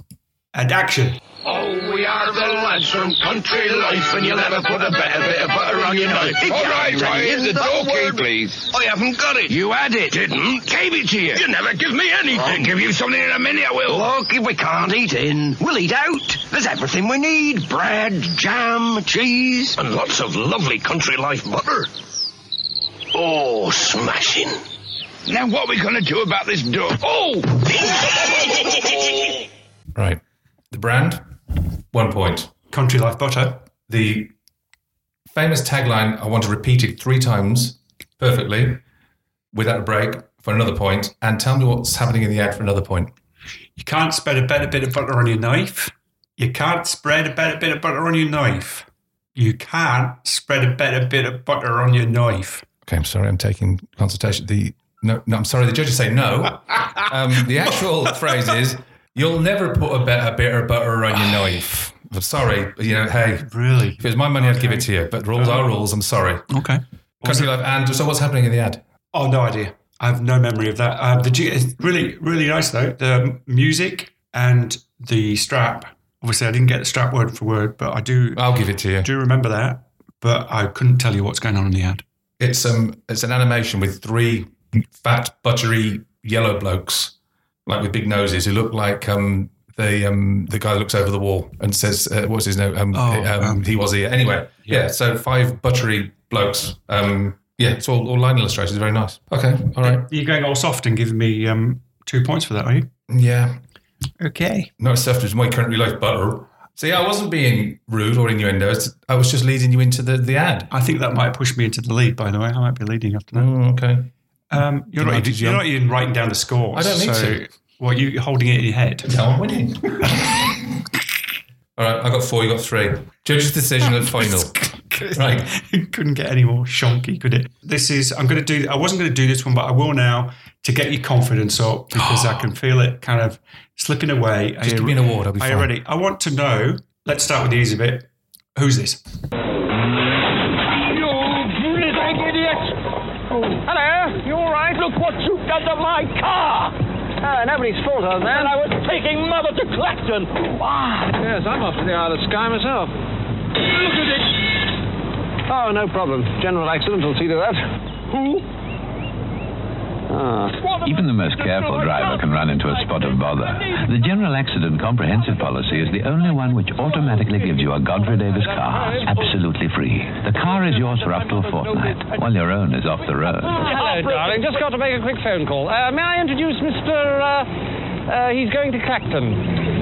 And action. Oh, we are the lads from country life, and you'll never put a better bit of butter on your knife. All right, right, here's the door key, please. I haven't got it. You had it. Didn't? Gave it to you. You never give me anything. I'll give you something in a minute, I will. Look, if we can't eat in, we'll eat out. There's everything we need. Bread, jam, cheese. And lots of lovely country life butter. Oh, smashing. Now what are we gonna do about this door? Oh! Right. The brand, one point. Country Life Butter. The famous tagline, I want to repeat it three times perfectly without a break for another point, and tell me what's happening in the ad for another point. You can't spread a better bit of butter on your knife. You can't spread a better bit of butter on your knife. You can't spread a better bit of butter on your knife. Okay, I'm sorry, I'm taking consultation. The no, no, I'm sorry, the judges say no. Um, the actual phrase is, you'll never put a better bit of butter on your knife. I'm sorry, you know, hey, Really? if it was my money, I'd give it to you, but rules are rules, I'm sorry. Okay. Country Life, and so what's happening in the ad? Oh, no idea. I have no memory of that. Um, the G- it's really, really nice though. The music and the strap. Obviously, I didn't get the strap word for word, but I do I'll give it to you. I do remember that. But I couldn't tell you what's going on in the ad. It's um, it's an animation with three fat, buttery yellow blokes, like with big noses, who look like um, the um, the guy that looks over the wall and says, uh, "What's his name?" Um, Oh, um, um, he was here anyway. Yeah. so five buttery blokes. Um, yeah, it's all, all line illustrations. Very nice. Okay, all right. You're going all soft and giving me um, two points for that, are you? Yeah, Okay. no stuff is my country life butter. See, I wasn't being rude or innuendo. It's- I was just leading you into the, the ad. I think that might push me into the lead. By the way, I might be leading after that. Oh, okay. Um, you're, Am I not, too even- you're young? not even writing down the scores. I don't need so, to. Well, you holding it in your head. No, I'm winning. All right, I got four, you got three. Judge's decision at final. Right. Couldn't get any more shonky, could it? This is. I'm going to do. I wasn't going to do this one, but I will now to get your confidence up because I can feel it kind of slipping away. Just give me an award, I'll be Are you fine. ready? I want to know. Let's start with the easy bit. Who's this? You blizzard idiot! Hello, you all right? Look what you've done to my car! Ah, nobody's fault on that. I was taking Mother to Clacton. Ah. Yes, I'm off to the Isle of Skye myself. Look at it! Oh, no problem. General accident will see to that. Who? Ah. Even the most careful driver can run into a spot of bother. The General Accident Comprehensive Policy is the only one which automatically gives you a Godfrey Davis car absolutely free. The car is yours for up to a fortnight, while your own is off the road. Hello, darling. Just got to make a quick phone call. Uh, may I introduce Mr. Uh, uh, he's going to Clacton.